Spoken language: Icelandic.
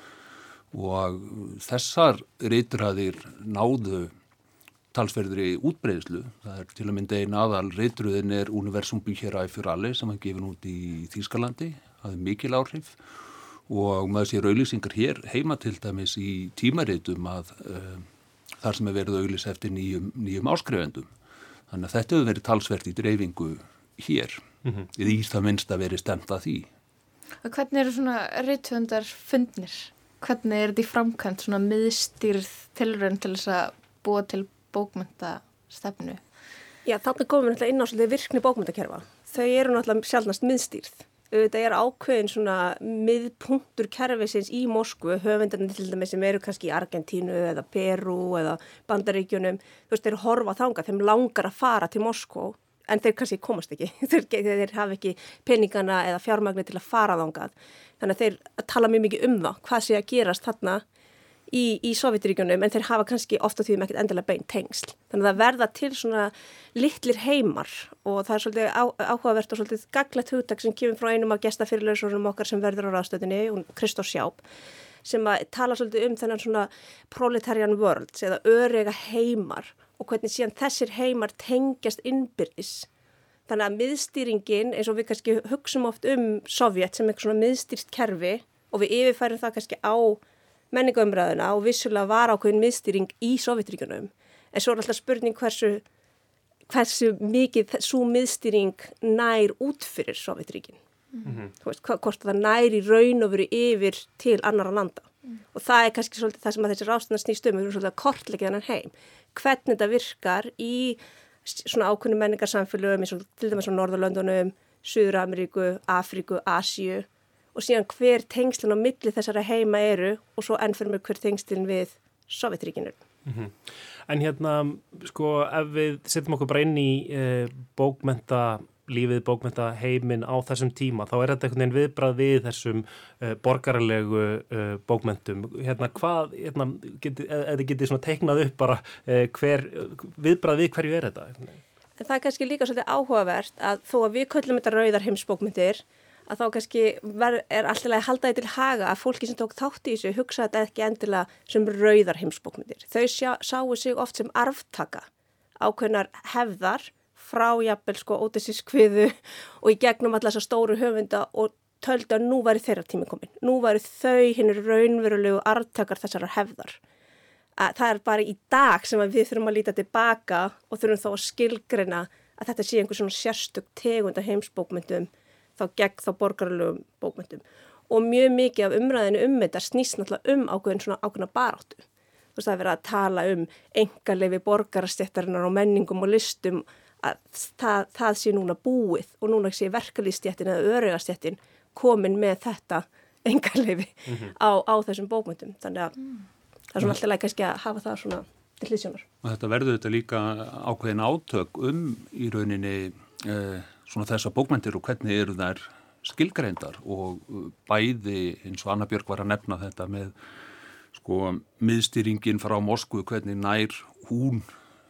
og þessar reytraðir náðu talsverðri útbreyðslu. Það er til að mynda einn aðal reytruðin er Universum Bücheræ fyrir allir sem hann gefið út í Þýskalandi. Það er mikil áhrif og maður sér auðlýsingar hér heima til dæmis í tímareytum að uh, þar sem er verið auðlis eftir nýjum, nýjum áskrifendum. Þannig að þetta hefur verið talsvert í dreifingu hér. Mm -hmm. Í því það minnst að verið stemt að því. Og hvernig eru svona reythundar fundnir? Hvernig er þetta í framkvæmt svona miðstýrð tilrönd til þess að búa til bókmyndastefnu? Já, þarna komum við náttúrulega inn á svolítið virkni bókmyndakerfa. Þau eru náttúrulega sjálfnast miðstýrð þetta er ákveðin svona miðpunktur kerfisins í Moskvu, höfundarnir til dæmis sem eru kannski í Argentínu eða Peru eða Bandaríkjunum, þú veist, þeir horfa þanga, þeim langar að fara til Moskvu en þeir kannski komast ekki, þeir, þeir hafa ekki peningana eða fjármagnir til að fara þangað, þannig að þeir tala mjög mikið um það, hvað sé að gerast þarna í, í Sovjetiríkjunum en þeir hafa kannski ofta því um ekkert endilega beint tengsl. Þannig að það verða til svona litlir heimar og það er svolítið á, áhugavert og svolítið gaglegt hugtak sem kemur frá einum af gestafyrirlausurum okkar sem verður á ráðstöðinni, Kristóf Sjáp, sem að tala svolítið um þennan svona proletarian world eða örega heimar og hvernig síðan þessir heimar tengjast innbyrðis. Þannig að miðstýringin, eins og við kannski hugsaum oft um Sovjet sem eitthvað svona miðstýrt kerfi og við yfirfærum það kannski á menningaumræðuna og vissulega var ákveðin miðstýring í Sovjetríkunum en svo er alltaf spurning hversu, hversu mikið svo miðstýring nær út fyrir Sovjetríkin. Mm -hmm. Þú veist, hvort það nær í raun og veru yfir til annara landa. Mm. Og það er kannski svolítið það sem að þessi rástuna snýst um, við erum svolítið að kortleika þennan heim. Hvernig þetta virkar í svona ákveðinu menningarsamfélögum eins og til dæmis á Norðurlöndunum, Suður Ameríku, Afríku, Asíu og síðan hver tengslinn á milli þessara heima eru og svo ennfyrir með hver tengslinn við Sovjetríkinu. Mm -hmm. En hérna, sko, ef við setjum okkur bara inn í e, bókmenta lífið bókmenta heiminn á þessum tíma, þá er þetta einhvern veginn viðbrað við þessum e, borgarlegu e, bókmentum. Hérna, hvað, hérna, geti, eða getið svona teiknað upp bara hver, viðbrað við hverju er þetta? En það er kannski líka svolítið áhugavert að þó að við köllum þetta rauðar heimsbókmentir að þá kannski ver, er alltaf að halda því til haga að fólki sem tók þátt í þessu hugsa þetta ekki endilega sem rauðar heimsbókmyndir. Þau sjá, sáu sig oft sem arftaka ákveðnar hefðar frá jafnvel sko ótessiskviðu og í gegnum alltaf þessar stóru höfunda og töldu að nú væri þeirra tími komin. Nú væri þau hinnur raunverulegu arftakar þessara hefðar. Að það er bara í dag sem við þurfum að líta tilbaka og þurfum þá að skilgrina að þetta sé einhver svona sérstök tegunda heimsbókmyndum þá gegn þá borgarlegum bókmyndum og mjög mikið af umræðinu um þetta snýst náttúrulega um ákveðin svona ákveðina baráttu. Þú veist það er verið að tala um engarleifi borgarastjættarinnar og menningum og listum að það, það sé núna búið og núna sé verkalýstjættin eða öryggastjættin komin með þetta engarleifi mm -hmm. á, á þessum bókmyndum. Þannig að mm. það er svona alltaf læg kannski að hafa það svona til hlýsjónar. Og þetta verður þetta líka ákveðin átök um í rauninni eh, svona þessa bókmyndir og hvernig eru þær skilgreindar og uh, bæði eins og Anna Björg var að nefna þetta með sko miðstýringin frá Moskvu hvernig nær hún